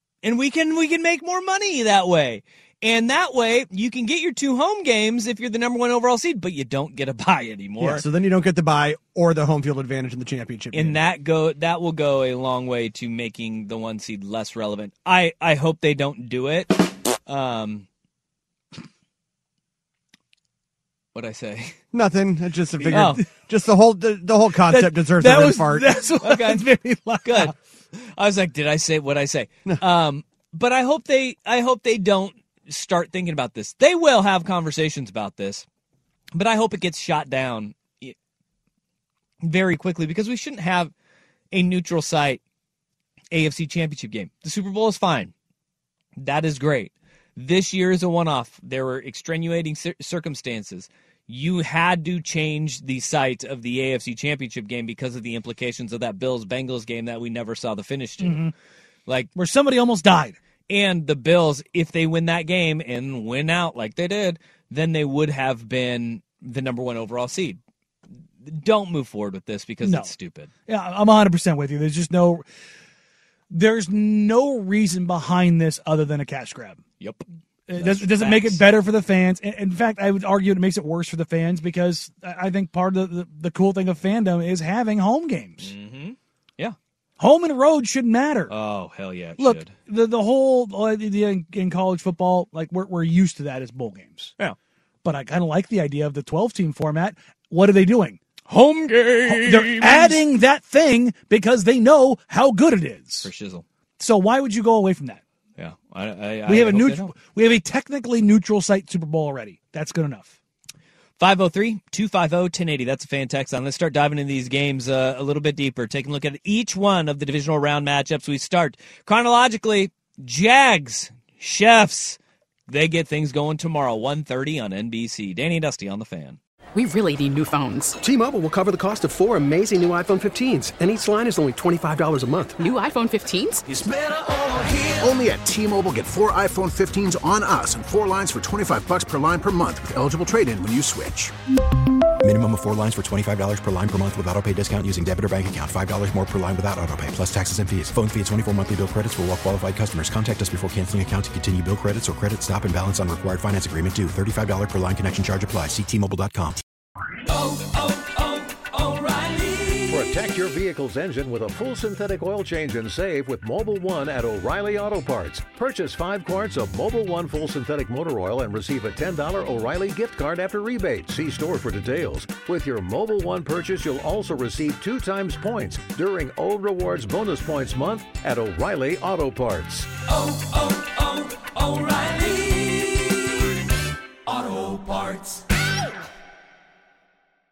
and we can we can make more money that way. And that way, you can get your two home games if you're the number one overall seed, but you don't get a bye anymore. Yeah, so then you don't get the buy or the home field advantage in the championship. game. and that go that will go a long way to making the one seed less relevant. I I hope they don't do it. Um, what I say? Nothing. I just figured. Oh. Just the whole the, the whole concept deserves a that red was- fart. That's what Okay. made me laugh. Good. I was like, did I say what I say? Um, but I hope they I hope they don't start thinking about this. They will have conversations about this, but I hope it gets shot down i- very quickly because we shouldn't have a neutral site AFC Championship game. The Super Bowl is fine. That is great. This year is a one off. There were extenuating cir- circumstances. You had to change the site of the AFC Championship game because of the implications of that Bills Bengals game that we never saw the finish to. Mhm. Like where somebody almost died. And the Bills, if they win that game and win out like they did, then they would have been the number one overall seed. Don't move forward with this because No. it's stupid. Yeah, I'm 100 percent with you. There's just no there's no reason behind this other than a cash grab. Yep. It That's doesn't, it doesn't make facts. it better for the fans. In- In fact, I would argue it makes it worse for the fans because I I think part of the, the, the cool thing of fandom is having home games. Mm-hmm. Yeah. Home and road should matter. Oh hell yeah! it Look, should. the the whole uh, the- the- in college football, like we're we're used to that as bowl games. Yeah. But I kind of like the idea of the 12 team format. What are they doing? Home game. They're adding that thing because they know how good it is. For shizzle. So why would you go away from that? Yeah. I, I, we I have a hope they neutral. don't. We have a technically neutral site Super Bowl already. That's good enough. 503 250 1080. oh, That's a fan text on. Let's start diving into these games uh, a little bit deeper, taking a look at each one of the divisional round matchups. We start chronologically Jags, Chefs. They get things going tomorrow, 1.30 on NBC. Danny and Dusty on the fan. We really need new phones. T-Mobile will cover the cost of four amazing new iPhone 15s, and each line is only $25 a month. New iPhone 15s? Only at T-Mobile, get four iPhone 15s on us and four lines for 25 bucks per line per month with eligible trade-in when you switch. Minimum of four lines for $25 per line per month with auto pay discount using debit or bank account. $5 more per line without auto pay, plus taxes and fees. Phone fee at 24 monthly bill credits for all well qualified customers. Contact us before canceling account to continue bill credits or credit stop and balance on required finance agreement due. $35 per line connection charge apply. Ctmobile.com. Protect your vehicle's engine with a full synthetic oil change and save with Mobile One at O'Reilly Auto Parts. Purchase five quarts of Mobile One full synthetic motor oil and receive a $10 O'Reilly gift card after rebate. See store for details. With your Mobile One purchase, you'll also receive two times points during O Rewards Bonus Points Month at O'Reilly Auto Parts. Auto parts.